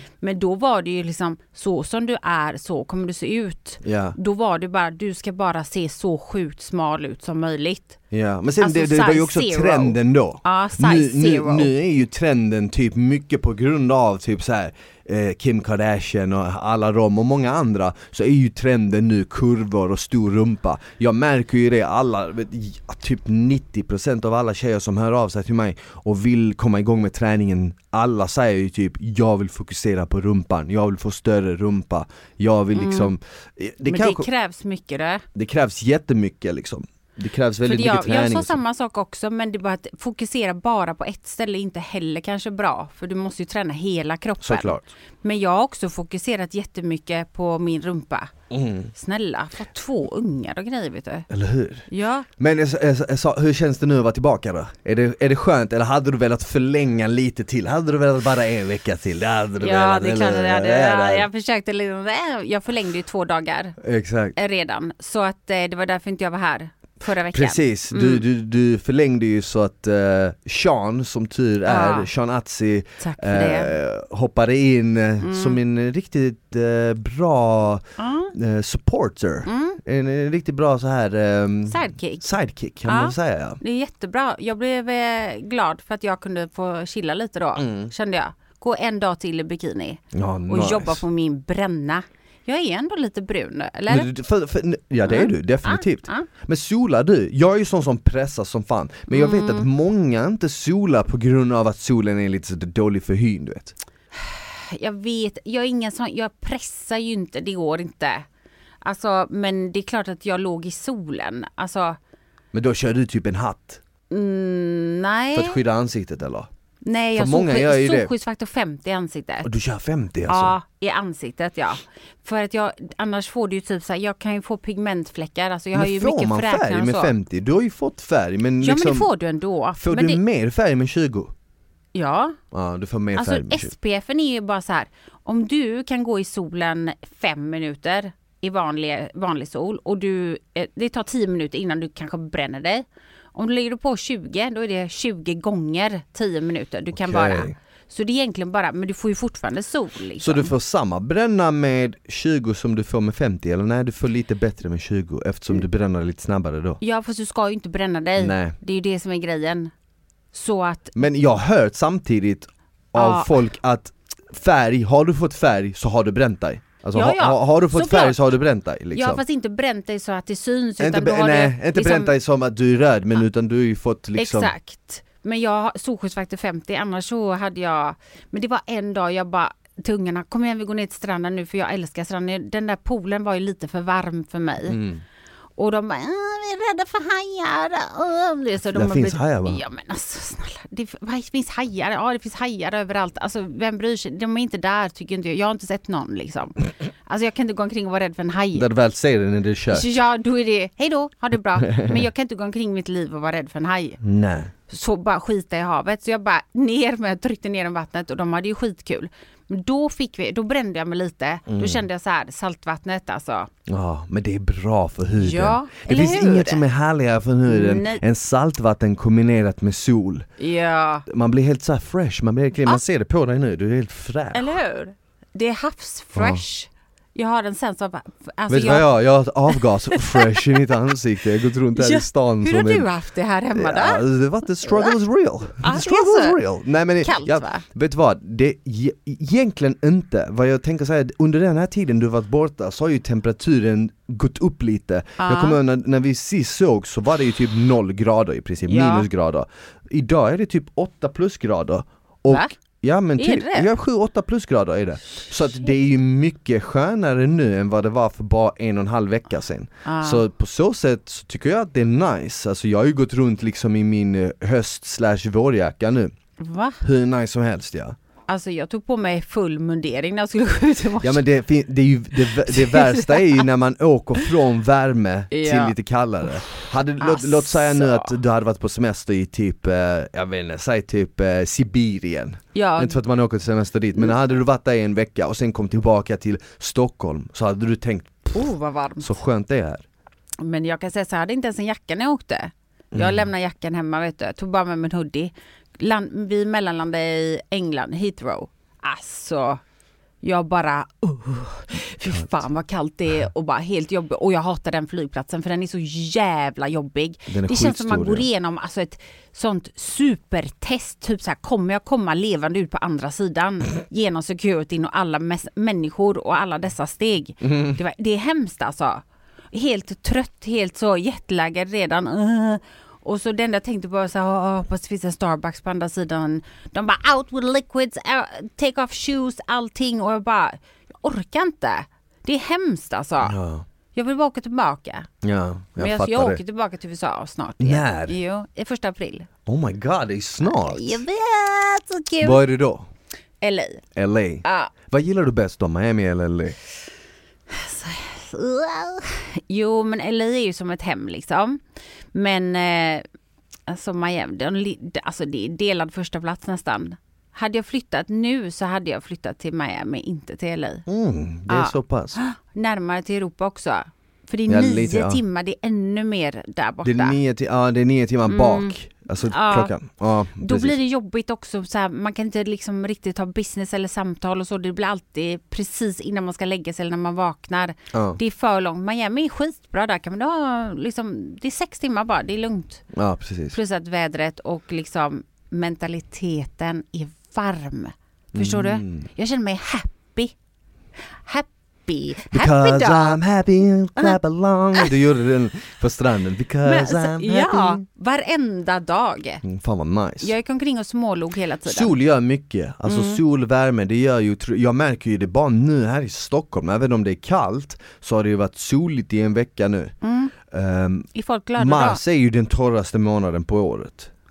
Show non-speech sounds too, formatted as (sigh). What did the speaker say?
Men då var det ju liksom, så som du är, så kommer du se ut. Ja. Då var det bara, du ska bara se så sjukt smal ut som möjligt. Ja, men sen Alltså, det, det var ju size också zero. trenden då. Ja, Nu, size nu, zero. nu är ju trenden typ mycket på grund av typ så här eh, Kim Kardashian och alla dem och många andra så är ju trenden nu kurvor och stor rumpa. Jag märker ju det alla, vet, ja, typ 90% av alla tjejer som hör av sig till mig och vill komma igång med träningen, alla säger ju typ jag vill fokusera på rumpan, jag vill få större rumpa, jag vill liksom eh, det, Mm. Men kanske, det krävs mycket det. det krävs jättemycket liksom. Det krävs För väldigt mycket jag, träning. jag sa och så. samma sak också men det är bara att fokusera bara på ett ställe är inte heller kanske bra för du måste ju träna hela kroppen. Såklart. Men jag har också fokuserat jättemycket på min rumpa. Snälla, få två ungar och grejer vet du. Eller hur? Ja, Men jag, jag, jag, sa, hur känns det nu att vara tillbaka då? Är det, är det skönt eller hade du velat förlänga lite till? Hade du velat bara en vecka till? Det hade du ja velat, det är klart att eller? jag hade. Det hade- Ja, jag försökte liksom, äh, jag förlängde ju två dagar Exakt eh, redan. Så att eh, det var därför inte jag var här förra veckan. Precis, Mm. du, du, du förlängde ju så att eh, Sean som tur är, Ja. Sean Atzi Tack för det. Mm. eh, hoppade in eh, som en riktigt eh, bra Ja, Mm. eh, supporter, en, en riktigt bra så här ehm, sidekick. sidekick kan Ja. man säga ja. Det är jättebra. Jag blev eh, glad för att jag kunde få chilla lite då, Mm. kände jag. Gå en dag till i bikini Ja, Mm. och nice. jobba på min bränna. Jag är ändå lite brun, eller? Mm. Men, du- för, för, ja det är du, definitivt. ah. Men solar du? Jag är ju sån som pressar som fan. Men jag vet Mm. att många inte solar på grund av att solen är lite så dålig för hyn du vet. Jag vet, jag är ingen sån, jag pressar ju inte, det går inte. Alltså, men det är klart att jag låg i solen. Alltså, Men då kör du typ en hatt mm, för att nej. skydda ansiktet eller? Nej, jag för många solsky- gör ju det. solskyddsfaktor 50 i ansiktet. Och du kör 50 alltså? Ja, i ansiktet ja. För att jag, annars får du ju typ så här, jag kan ju få pigmentfläckar, alltså jag har men ju får mycket man fräknar färg och med så. 50? Du har ju fått färg men Ja liksom, men det får du ändå. får men du det, mer färg med 20? ja, Ja du får mer alltså färg med 20. SPFen är ju bara så här, om du kan gå i solen fem minuter i vanlig, vanlig sol och du, eh, det tar tio minuter innan du kanske bränner dig. Om du lägger på 20, då är det 20 gånger 10 minuter du kan Okej. bara. Så det är egentligen bara, men du får ju fortfarande sol. Så Liksom. du får samma bränna med 20 som du får med 50 eller nej du får lite bättre med 20 Mm. eftersom du bränner lite snabbare då? Ja fast du ska ju inte bränna dig. Nej. Det är ju det som är grejen. Så att, Men jag har hört samtidigt av Ja. folk att färg, har du fått färg så har du bränt dig. Alltså, Ja, ja. Har, har du fått Såklart. färg så har du bränt dig. Liksom. ja fast inte bränt dig så att det syns. inte utan då har nej, du inte bränt dig som att du är röd men utan du har ju fått liksom Exakt. Men jag har solskyddsfaktor 50 annars så hade jag, men det var en dag jag bara tungarna, kom igen vi går ner till stranden nu för jag älskar stranden. Den där poolen var ju lite för varm för mig. Mm. Och de bara, "Ah, vi är rädda för hajar. Ah, det är så de Där har finns hajar, va? Ja men alltså snälla, det f- vad- finns hajar, ja det finns hajar överallt. Alltså vem bryr sig, de är inte där tycker inte jag. Jag har inte sett (clears throat) någon liksom. Alltså jag kan inte gå omkring och vara rädd för en haj. Där du väl ser den är det kört. Så ja, då är det, hej då, ha (laughs) det bra. Men jag kan inte gå omkring mitt liv och vara rädd för en haj Nej. så bara skita i havet. Så jag bara ner med, tryckte ner dem i vattnet och de hade ju skitkul. Men då fick vi, då brände jag mig lite. Mm. Då kände jag så här, saltvattnet alltså. Ja, men det är bra för huden. Ja, det eller finns hur? inget som är härligare för huden Nej. än saltvatten kombinerat med sol. Ja, Man blir helt så här fresh, man blir helt clean. man ser det på dig nu, du är helt fräsch. Ah. eller hur? Det är havsfresh. Jag har en sens av, alltså Vet du vad jag, jag har ett avgas (laughs) fresh i mitt ansikte, jag har gått runt här i stan Hur har som en du haft det här hemma Ja, då? det var the struggle is real. det The är struggle is så. real. Nej, men det- Kallt, jag, va? Vet du vad, det är e- egentligen inte. Vad jag tänker säga, under den här tiden du varit borta så har ju temperaturen gått upp lite. Jag kommer ihåg när, när vi sist såg så var det ju typ noll grader i princip, Ja. minusgrader. Idag är det typ 8 plusgrader. Och Va? Ja men Är typ, det det? ja, 7-8 plusgrader är det. Så att det är ju mycket skönare nu än vad det var för bara en och en halv vecka sedan. Ah. Så på så sätt så tycker jag att det är nice, alltså jag har ju gått runt liksom i min eh, höst slash vårjacka nu. Va? Hur nice som helst ja. Alltså jag tog på mig full mundering när jag skulle gå ut i morse. Ja men det, fin- det, är ju, det, (laughs) det värsta är ju när man åker från värme till Ja. lite kallare. Hade, låt, låt säga nu Alltså. att du hade varit på semester i typ, eh, jag vet inte, säg typ eh, Sibirien. Ja, Inte för att man åker till semester dit, men hade du varit där i en vecka och sen kom tillbaka till Stockholm så hade du tänkt, oh vad varmt. så skönt det är här. Men jag kan säga så här, jag hade inte ens en jacka när jag åkte. Jag lämnade jackan hemma vet du, jag tog bara med min hoodie. Land, vi mellanlandade i England, Heathrow. Alltså, jag bara, oh, fy fan vad kallt det är och bara helt jobbigt. Och jag hatar den flygplatsen för den är så jävla jobbig. Den är det känns som man skitstor, går ja. igenom alltså ett sånt supertest, typ så här, kommer jag komma levande ut på andra sidan genom securityn och alla mäs- människor och alla dessa steg. Det, var, det är hemskt alltså. Helt trött, helt så jetlaggad redan. Ugh. Och så den där tänkte bara så här, "Åh, hoppas det finns en Starbucks på andra sidan. De bara out with liquids, out, take off shoes, allting och jag bara, jag orkar inte. Det är hemskt alltså. Ja, Jag vill bara åka tillbaka. ja jag Men jag, fattar jag det. åker tillbaka till USA snart. igen. När? Jo, i första april. Oh my god, det är snart! Jag vet, så kul! Vad är det då? LA. LA? Ja. Vad gillar du bäst då, Miami eller LA? Jo, men LA är ju som ett hem liksom. Men eh, alltså Miami, de, li- alltså det är delad första plats nästan. Hade jag flyttat nu så hade jag flyttat till Miami, inte till LA. Mm, det är Ja. så pass. Närmare till Europa också. För det är Ja, nio lite, ja. timmar, det är ännu mer där Det borta. är nio, ti- ja, det är nio timmar bak, alltså Ja. klockan. Ja, Då precis. blir det jobbigt också, så här, man kan inte liksom riktigt ha business eller samtal och så. Det blir alltid precis innan man ska lägga sig eller när man vaknar. Ja. Det är för långt. Miami är skitbra där. Kan man ha, liksom, det är sex timmar bara, det är lugnt. Ja precis. Plus att vädret och liksom, mentaliteten är varm. Förstår Mm. du? Jag känner mig happy. Happy. happy Because dog. I'm happy, and clap (laughs) along Du gjorde den på stranden, Men, because alltså, I'm ja, happy varenda dag. Mm, Fan vad nice. Jag gick omkring och smålog hela tiden. Sol gör mycket, alltså sol, värme, det gör ju, tro- jag märker ju det bara nu här i Stockholm, även om det är kallt så har det ju varit soligt i en vecka nu. Ehm, Mm. Är folk glada då? mars är ju den torraste månaden på året.